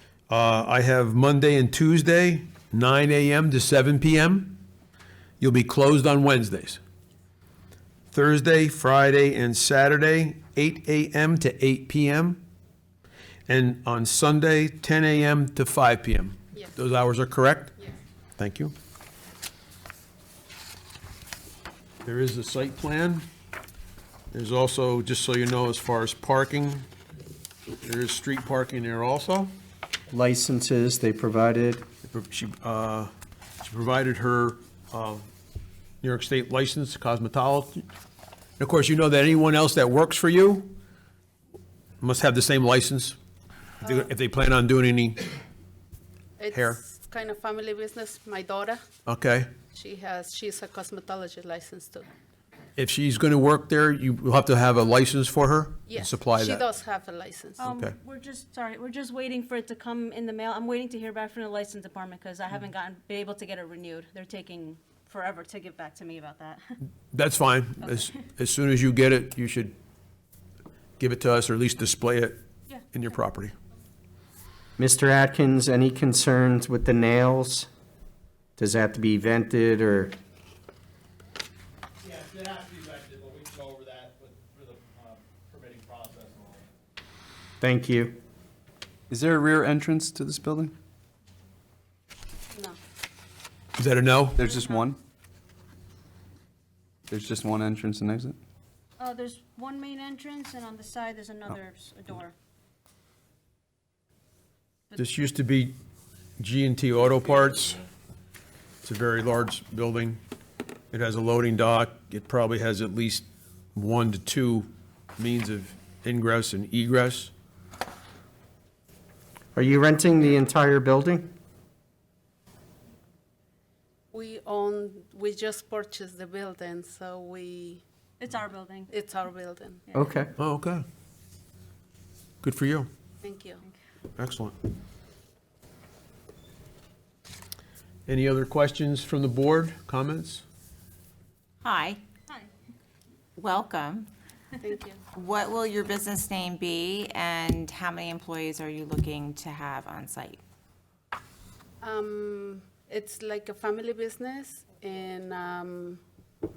Uh, I have Monday and Tuesday, 9 AM to 7 PM. You'll be closed on Wednesdays. Thursday, Friday, and Saturday, 8 AM to 8 PM. And on Sunday, 10 AM to 5 PM. Yes. Those hours are correct? Yes. Thank you. There is the site plan. There's also, just so you know, as far as parking, there is street parking there also. licenses they provided. She, uh, she provided her, uh, New York State license, cosmetologist. And of course, you know that anyone else that works for you must have the same license if they- if they plan on doing any, It's Hair. kind of family business. My daughter, okay? she has, she's a cosmetology license too. If she's going to work there, you will have to have a license for her? and Yes, Supply she that. does have a license. Um, Okay. we're just, sorry, we're just waiting for it to come in the mail. I'm waiting to hear back from the license department because I haven't gotten, been able to get it renewed. They're taking forever to get back to me about that. That's fine. As, as soon as you get it, you should give it to us or at least display it Yeah. in your property. Mr. Atkins, any concerns with the nails? Does it have to be vented or, Yes, it has to be vetted, but we can go over that with, through the um, permitting process and all that. thank you. Is there a rear entrance to this building? No, Is that a no? There's just one? There's just one entrance and exit? Uh, there's one main entrance and on the side, there's another door. This used to be G and T Auto Parts. It's a very large building. It has a loading dock. It probably has at least one to two means of ingress and egress. Are you renting the entire building? we own, we just purchased the building, so we, It's our building. it's our building. Okay. Oh, okay. Good for you. Thank you. Excellent. Any other questions from the board, comments? Hi, Hi. welcome. Thank you. What will your business name be and how many employees are you looking to have on site? Um, it's like a family business and, um,